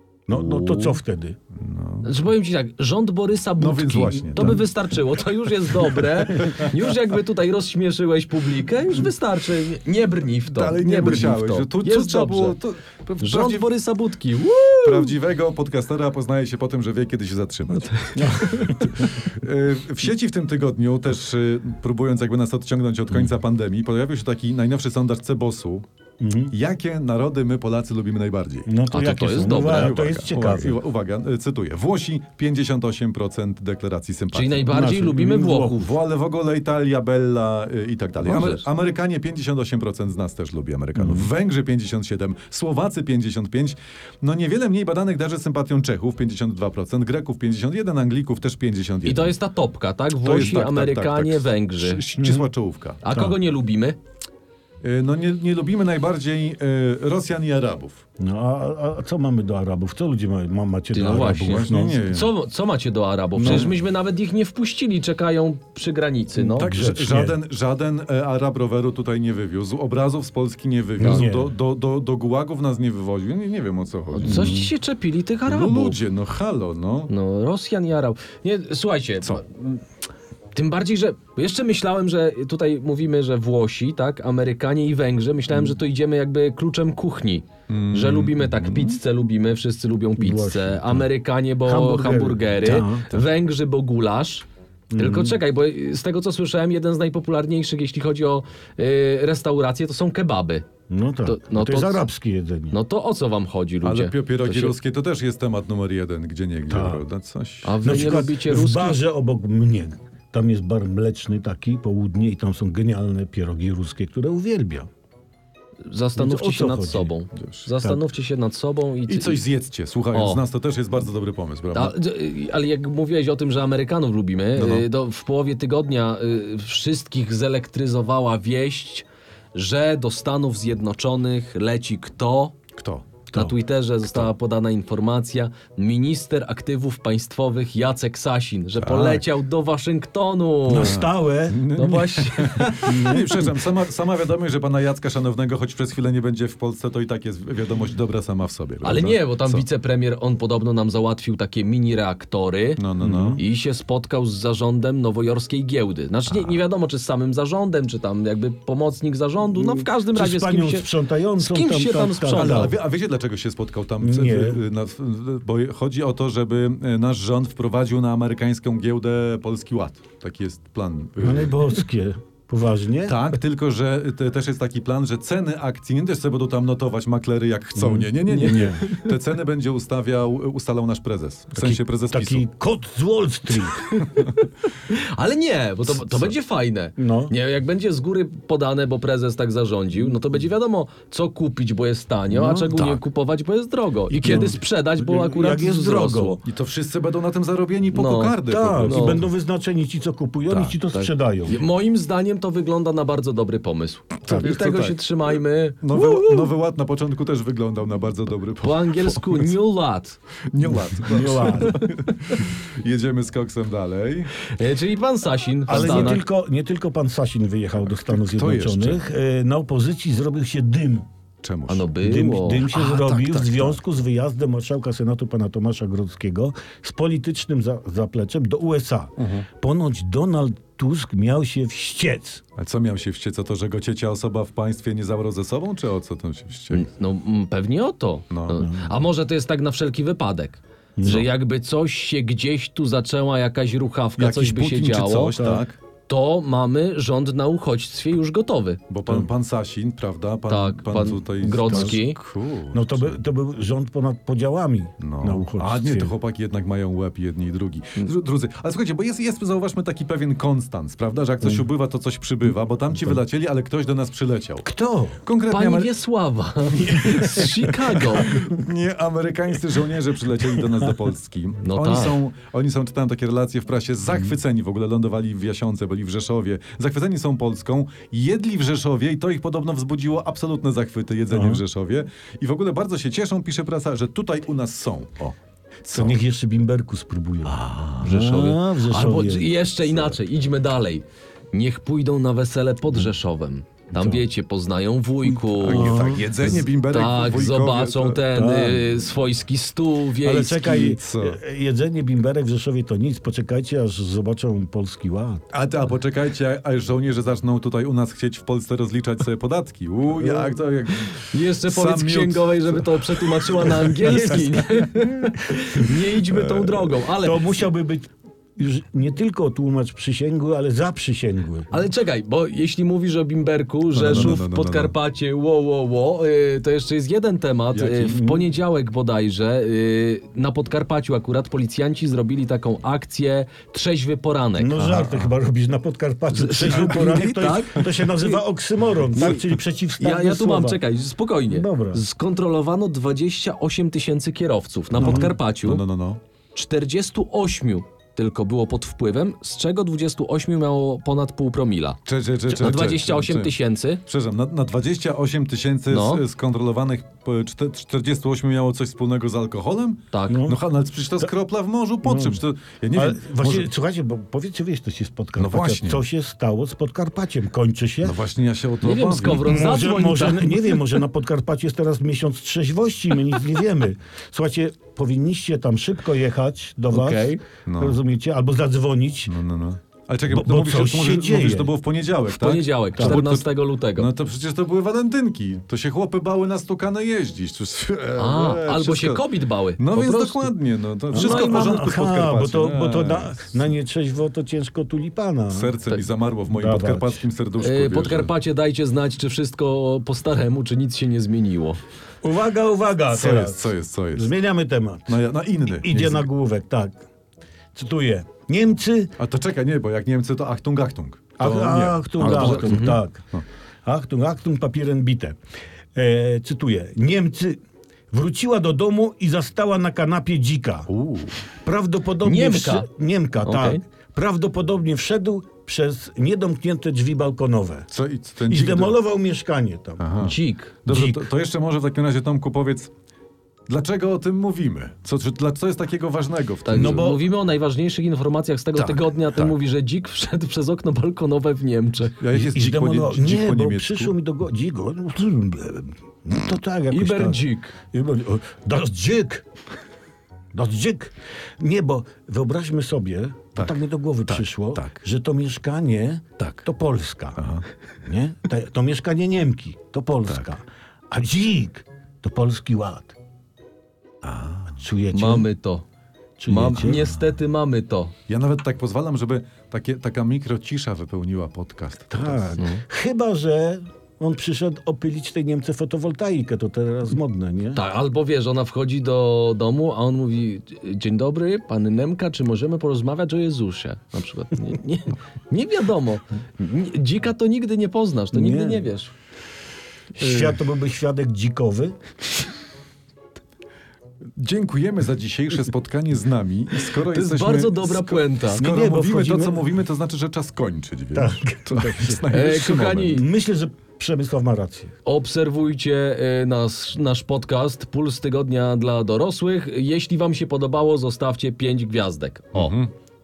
No, no to co wtedy? Że powiem ci tak, rząd Borysa Budki, No więc właśnie, to by wystarczyło, to już jest dobre. Już jakby tutaj rozśmieszyłeś publikę, już wystarczy. Nie brnij w to. Dalej nie, brnij musiałeś. w to. że Tu, tu jest trzeba dobrze. było... To, Rząd prawdziw, Borysa Budki. Woo! prawdziwego podcastera poznaje się po tym, że wie, kiedy się zatrzymać. No. Y, W sieci w tym tygodniu też, y, próbując jakby nas odciągnąć od Mm. końca pandemii, pojawił się taki najnowszy sondaż Cebosu. Mhm. Jakie narody my Polacy lubimy najbardziej? No to, A to- jakie to jest są? dobre. No, a to Uwaga, jest ciekawe. Uwaga, uwaga, y, cytuję. Włosi 58% deklaracji sympatii. Czyli najbardziej Znaczy, lubimy Włochów. Wło- Ale w ogóle Italia, Bella y, i tak dalej. Amer- Możesz. Mhm. Amerykanie 58% z nas też lubi Amerykanów. Węgrzy 57%, Słowacy 55%. No niewiele mniej badanych darzy sympatią Czechów 52%, Greków 51%, Anglików też 51%. I to jest ta topka, tak? To jest Włosi, tak, tak, Amerykanie, tak, tak. Węgrzy. Ś- Ścisła czołówka. A kogo nie lubimy? Y, No nie, nie lubimy najbardziej y, Rosjan i Arabów. No a, a- a co mamy do Arabów? Co ludzie ma, ma, macie Ty, do no Arabów? właśnie. Właśnie nie No. wiem. Co, co macie do Arabów? Przecież myśmy nawet ich nie wpuścili, czekają przy granicy. No. tak, że grzecznie. żaden, żaden e, Arab roweru tutaj nie wywiózł, obrazów z Polski No nie wywiózł, Nie. Do, do, do, do gułagów nas nie wywoził. Nie, nie wiem o co chodzi. Coś ci się czepili tych No Arabów. ludzie, no halo, no. No, Rosjan i Arab. Nie, słuchajcie. Co? m, Tym bardziej, że jeszcze myślałem, że tutaj mówimy, że Włosi, tak, Amerykanie i Węgrzy, myślałem, że to idziemy jakby kluczem kuchni. Że lubimy tak, pizzę lubimy, wszyscy lubią pizzę. Właśnie, Mm. tak. Amerykanie, bo hamburgery, Hamburgery. Tak, Mm. Węgrzy, bo gulasz. Tylko czekaj, bo z tego co słyszałem, jeden z najpopularniejszych, jeśli chodzi o y, restauracje, to są kebaby. No tak, To- to, no to jest to- arabskie jedzenie. No to o co wam chodzi, ludzie? Ale pi- pierogi To się- ruskie to też jest temat numer jeden, gdzie nie gdzie, Tak. prawda? Coś. A Na wy nie przykład lubicie w ruskich? barze obok mnie, tam jest bar mleczny taki, południe i tam są genialne pierogi ruskie, które uwielbiam. Zastanówcie Więc o się co nad chodzi? tak. sobą. Wiesz, Zastanówcie się nad sobą i, I coś zjedzcie, słuchając O. nas, to też jest bardzo dobry pomysł, prawda? A, d- ale jak mówiłeś o tym, że Amerykanów lubimy, No, no. y, to w połowie tygodnia y, wszystkich zelektryzowała wieść, że do Stanów Zjednoczonych leci kto? Kto? Kto? Na Twitterze została podana informacja minister aktywów państwowych Jacek Sasin, Tak. że poleciał do Waszyngtonu. Na stałe. No właśnie. Nie, No przepraszam, sama, sama wiadomość, że pana Jacka Szanownego, choć przez chwilę nie będzie w Polsce, to i tak jest wiadomość dobra sama w sobie. Ale prawda? nie, bo tam Co? wicepremier, on podobno nam załatwił takie mini reaktory. No, no, no. I się spotkał z zarządem nowojorskiej giełdy. Znaczy nie, nie wiadomo, czy z samym zarządem, czy tam jakby pomocnik zarządu. No w każdym Czy razie z z kim panią się... sprzątającą. z kimś się tam Ale, sprząta. ale wie, a wiecie, dlaczego się spotkał tam? w- Nie. w- Na, w- bo chodzi o to, żeby e, nasz rząd wprowadził na amerykańską giełdę Polski Ład. Taki jest plan. e, Panie boskie, poważnie? Tak, tylko że te, też jest taki plan, że ceny akcji nie też sobie będą tam notować maklery jak chcą. Nie, nie, nie, nie. nie. Te ceny będzie ustawiał, ustalał nasz prezes. W sensie prezes Taki PiSu. kot z Wall Street. Ale nie, bo to, to będzie fajne. No. Nie, jak będzie z góry podane, bo prezes tak zarządził, no to będzie wiadomo, co kupić, bo jest tanio, a czego nie kupować, bo jest drogo. I kiedy sprzedać, bo akurat Jak jest wzrosło. drogo. I to wszyscy bęą na tym zarobieni po No, kokardy. po Tak, prostu. i No. Tak, będą wyznaczeni ci, co kupują i ci to sprzedają. Moim zdaniem to wygląda na bardzo dobry pomysł. Tak, I tego tak. No, się trzymajmy. Nowy, nowy Ład na początku też wyglądał na bardzo dobry Po pomysł. angielsku New Lat. Nie Ład. Nie No ładnie. Jedziemy z koksem dalej. E, Czyli pan Sasin w Ale nie Stanach. Tak, tylko, nie tylko pan Sasin wyjechał do Stanów kto jeszcze? Zjednoczonych. E, Na opozycji zrobił się dym. Czemuż? A no Dym, było. dym się A, zrobił tak, tak, w związku z wyjazdem marszałka Senatu pana Tomasza Grodzkiego z politycznym za, zapleczem do USA. Ponoć Donald Tusk miał się wściec. A co miał się wściec? O to, że go ciecia osoba w państwie nie zabrał ze sobą? Czy o co tam się wściekł? No mm, pewnie o to. No, No. A może to jest tak na wszelki wypadek. Że jakby coś się gdzieś tu zaczęła, jakaś ruchawka, coś by się Putin działo, czy coś, tak? to mamy rząd na uchodźstwie już gotowy. Bo pan, pan Sasin, prawda? Pan, Tak, pan Grodzki. Kurczę. No to, by, to był rząd ponad podziałami No. na A uchodźstwie. Mm. nie, to chłopaki jednak mają łeb jedni i drugi. Dru- Drudzy, ale słuchajcie, bo jest, jest, zauważmy, taki pewien konstans, prawda? Że jak Mm. coś ubywa, to coś przybywa, bo tam ci Tak. wylecieli, ale ktoś do nas przyleciał. Kto? Konkretnie Pani Amery- Wiesława z Chicago. nie amerykańscy żołnierze przylecieli do nas do Polski. No oni, tak. są, oni są, czytałem takie relacje w prasie, zachwyceni w ogóle, lądowali w Jasiące, byli w Rzeszowie. Zachwyceni są Polską, jedli w Rzeszowie i to ich podobno wzbudziło absolutne zachwyty, jedzenie w Rzeszowie. I w ogóle bardzo się cieszą, pisze prasa, że tutaj u nas są. O. To niech jeszcze Bimberku spróbują. W Rzeszowie. A, w Rzeszowie. Albo czy- jeszcze inaczej, idźmy dalej. Niech pójdą na wesele pod Rzeszowem. Tam wiecie, poznają wujku. Tak, tak, jedzenie bimberek tak, wujkowie, zobaczą to- ten tak. y, swojski stół wiejski. Ale czekaj, co? e, jedzenie bimberek w Rzeszowie to nic. Poczekajcie, aż zobaczą Polski Ład. A, a poczekajcie, aż żołnierze zaczną tutaj u nas chcieć w Polsce rozliczać sobie podatki. U, jak to, jak... Jeszcze Sam powiedz miód. księgowej, żeby to przetłumaczyła na angielski. Nie, nie idźmy tą drogą, ale... To musiałby być już nie tylko tłumacz przysięgły, ale zaprzysięgły. Ale czekaj, bo jeśli mówisz o Bimberku, Rzeszów, no, no, no, no. Podkarpacie, wo, wo, wo, y, to jeszcze jest jeden temat. Jaki? Mm. Y, W poniedziałek bodajże y, na Podkarpaciu akurat policjanci zrobili taką akcję Trzeźwy Poranek. No żarty chyba robisz na Podkarpaciu. Trzeźwy poranek to, jest, Tak. to się nazywa oksymoron, tak? Czyli przeciwstawne Ja, ja tu mam, słowa. czekaj, spokojnie. Dobra. Skontrolowano 28 tysięcy kierowców na Podkarpaciu. No, no, no, no. 48 tylko było pod wpływem, z czego 28 miało ponad pół promila. Cze, cze, cze, cze, Na cze, 28 cze. tysięcy. Przepraszam, na, na 28 tysięcy No. z- skontrolowanych po- czte- 48 miało coś wspólnego z alkoholem? Tak. No. No, ha- no ale przecież to jest kropla w morzu, po czym? Czy to, ja nie Ale wiem, właśnie, może, słuchajcie, bo powiedzcie, wiesz, to się z No Podkarpacia. właśnie. Co się stało z Podkarpaciem? Kończy się? no właśnie ja się o to Nie wiem, obawiam. Skowron, Może, zadzwoń może, tam. nie wiem, może na Podkarpacie jest teraz miesiąc trzeźwości i my nic nie wiemy. Słuchajcie, powinniście tam szybko jechać do was, Okej. No. rozumiecie? Albo zadzwonić. No, no, no. Ale czekaj, Bo- bo, to bo mówisz, coś to się mówisz, dzieje. mówisz, to było w poniedziałek, tak? Poniedziałek, No, bo to- 14 lutego. No to przecież to były walentynki. To się chłopy bały na stukane jeździć. Przecież, e, A, e, albo wszystko- się kobiet bały. No po więc prostu. dokładnie, no to wszystko No i w mam- porządku aha, aha, bo to, bo to na, na nietrzeźwo to ciężko tulipana. Serce mi zamarło w moim Dawać. podkarpackim serduszku. E, wiesz, Podkarpacie, dajcie znać, czy wszystko po staremu, czy nic się nie zmieniło. Uwaga, uwaga Co teraz. jest, co jest, co jest? Zmieniamy temat. No, ja- no inny. Idzie Niech- na główek, tak. Cytuję. Niemcy, A to czekaj, nie, bo jak Niemcy to Achtung, Achtung. To Mhm. ach, nie. Achtung, Albo- Achtung, tak. Achtung, Achtung, papieren bite. E, cytuję. Niemcy wróciła do domu i zastała na kanapie dzika. Uuu. Prawdopodobnie Niemka. wszy- Niemka, Okej. tak. Prawdopodobnie wszedł przez niedomknięte drzwi balkonowe Co i co ten i dzik do- zdemolował mieszkanie tam. Aha. Dzik. Dobrze, dzik. to, to jeszcze może w takim razie Tomku powiedz, Dlaczego o tym mówimy? Co, czy, dla, co jest takiego ważnego w tym? Tak, No no bo- bo... Mówimy o najważniejszych informacjach z tego Tak, tygodnia. Ty tak. mówi, że dzik wszedł przez okno balkonowe w Niemczech. Ja, jak jest I dzik po, nie, zdemono- dzik po nie, bo niemiecku? przyszło mi do głowy. Dzik, o, no to tak, jakoś tak. Iberdzik. Iber- o, Das Dzik! Das Dzik! Nie, bo wyobraźmy sobie, to Tak. tak mi do głowy przyszło, tak. że to mieszkanie Tak. to Polska. Nie? Te, to mieszkanie Niemki to Polska. A dzik to Polski Ład. A, czujecie? Mamy to. czujecie? Niestety mamy to. Ja nawet tak pozwalam, żeby takie, taka mikrocisza wypełniła podcast. Tak. Chyba, że on przyszedł opylić tej Niemce fotowoltaikę, to teraz modne, nie? Tak, albo wiesz, ona wchodzi do domu, a on mówi: Dzień dobry, pan Nemka, czy możemy porozmawiać o Jezusie? Na przykład. Nie, nie, nie wiadomo. Nie- Dzika to nigdy nie poznasz, to nigdy Nie. nie wiesz. Świat to byłby świadek dzikowy. Dziękujemy za dzisiejsze spotkanie z nami. I skoro To jest jesteśmy, bardzo dobra sko- puenta. Skoro Nie, nie, bo mówimy to, co wchodzimy- mówimy, to znaczy, że czas kończyć. Więc Tak. To jest E, najwyższy kochani, moment. Myślę, że Przemysław ma rację. Obserwujcie y, nas, nasz podcast Puls Tygodnia dla Dorosłych. Jeśli Wam się podobało, zostawcie 5 gwiazdek. O. Mhm.